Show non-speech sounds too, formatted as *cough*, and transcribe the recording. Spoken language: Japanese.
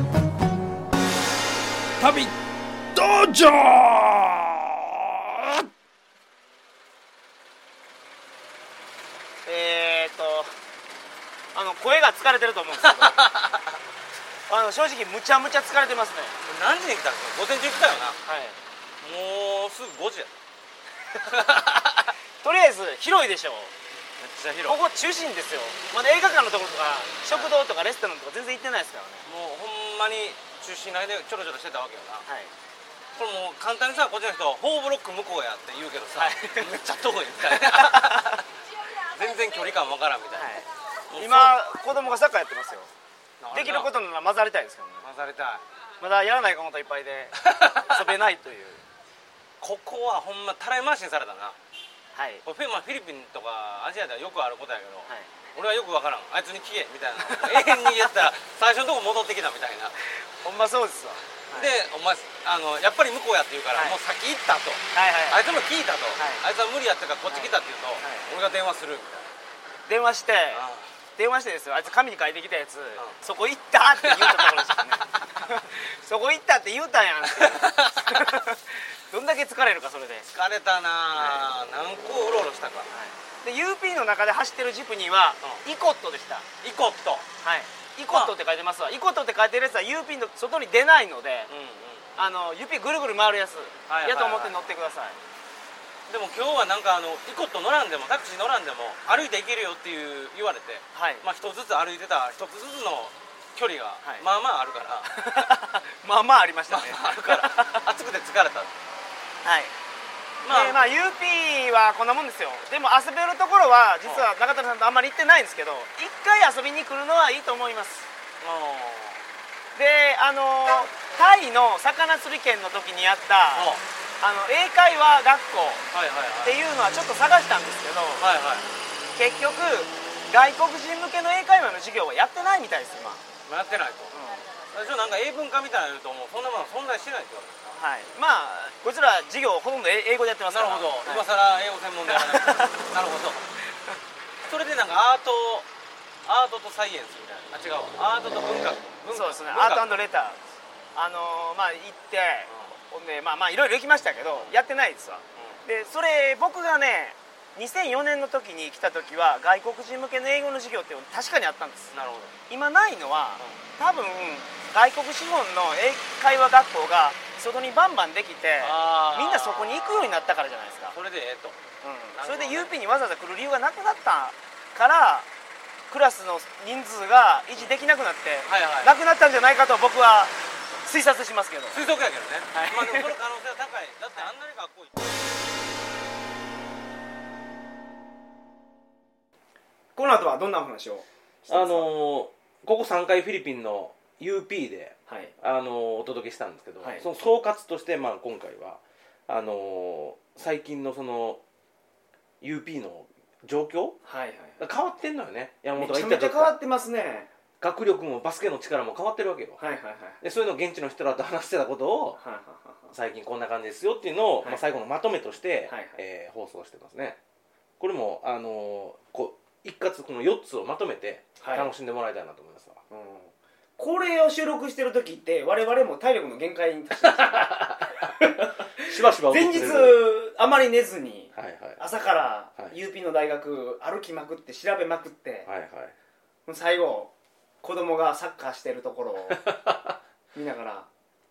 旅道場えー、っとあの声が疲れてると思うんです *laughs* けどあの正直むちゃむちゃ疲れてますね何時に来たんですか午前中来たよなはいもうすぐ5時や *laughs* とりあえず広いでしょめっちゃ広いここ中心ですよまだ映画館のところとか食堂とかレストランとか全然行ってないですからねもうほんまに中心内でちょろちょろしてたわけよなはいこれもう簡単にさこっちの人は「ホーブロック向こうや」って言うけどさ、はいめっちゃ遠いみたいな *laughs* 全然距離感わからんみたいな、はい、今も子供がサッカーやってますようそうできることなら混ざりたいですけどね混ざりたいまだやらないこといっぱいで遊べないというここはほんまたらい回しにされたなはい、これフィ,、まあ、フィリピンとかアジアではよくあることやけど、はい、俺はよくわからんあいつに聞けみたいな永遠にやったら最初のとこ戻ってきたみたいなほんまそうですわでお前あのやっぱり向こうやって言うから、はいもう先行ったとはいあはいいつも聞いたと、はあいつは無理やったからこっち来たって言うと、俺が電話するみたい電話してな、電話してですよあいつ紙に書いてきたやつ、んそこ行ったって言ったところですよね *laughs* そこ行ったって言うたんや *laughs* んってどんだけ疲れるかそれで疲れたな、あ。何個うろうろしたかで UP の中で走ってるジプニーは、イコットでしたイコットはいイコットって書いてますわ、イコットって書いてるやつは UP の外に出ないので、うんうんあの指ぐるぐる回るやつ、はいはいはいやと思って乗ってくださいでも今日はなんかあのイコット乗らんでもタクシー乗らんでも歩いて行けるよっていう言われてはい、まあ一つずつ歩いてたら一つずつの距離がはいまあまあある *laughs* から、 *laughs* まあまあありましたまあまああねるから *laughs* *laughs* 暑くて疲れたはいまあ、でまあ UP はこんなもんですよでも遊べるところは実は中谷さんとあんまり行ってないんですけど一回遊びに来るのはいいと思いますもであのタイの魚釣り券の時にやったうあの英会話学校はいはいっはていいうのはちょっと探したんですけどはいはい結局外国人向けの英会話の授業はやってないみたいです今、まあやってないと最初なんか英文化みたいなの言うともうそんなもの存在してないって言われてはいまあこちら授業ほとんど英語でやってますなかるらほど、はい今更英語専門でやらないなるほ *laughs* どそれでなんかアートアートとサイエンスみたいなあ違うわアートと文学文学そうですね文ア学ートレターあのーまあ行ってほんでまあまあいろいろ行きましたけどやってないですわでそれ僕がね2004年の時に来た時は外国人向けの英語の授業っていうの確かにあったんですうんなるほど今ないのは多分外国資本の英会話学校が外にバンバンできてあーみんなそこに行くようになったからじゃないですか、それでえっとうん、なそるほどれでね UP にわざわざ来る理由がなくなったからクラスの人数が維持できなくなって、はいはいなくなったんじゃないかと僕は推察しますけど推測やけどね、はいまあでもその可能性は高いだってあんなに学校行ってこの後はどんなお話をあのここ3回フィリピンの UP ではいあのお届けしたんですけど、はいその総括として、まあ、今回はあの最近のその UP の状況はい変わってんのよね山はい本めがち言ったゃめ時ちゃ変わってますね学力もバスケの力も変わってるわけよ、はいはいはいでそういうのを現地の人らと話してたことをはいはい最近こんな感じですよっていうのを、はいまあ、最後のまとめとして、はいはいえー放送してますねこれも、あのーこう一括この4つをまとめてはい楽しんでもらいたいなと思いますわ、うんこれを収録してる時って我々も体力の限界に達してますしばし *laughs* ば前日訪れるあまり寝ずにはいはい朝からはい UP の大学歩きまくって調べまくってはいはい最後子供がサッカーしてるところ *laughs* を見ながら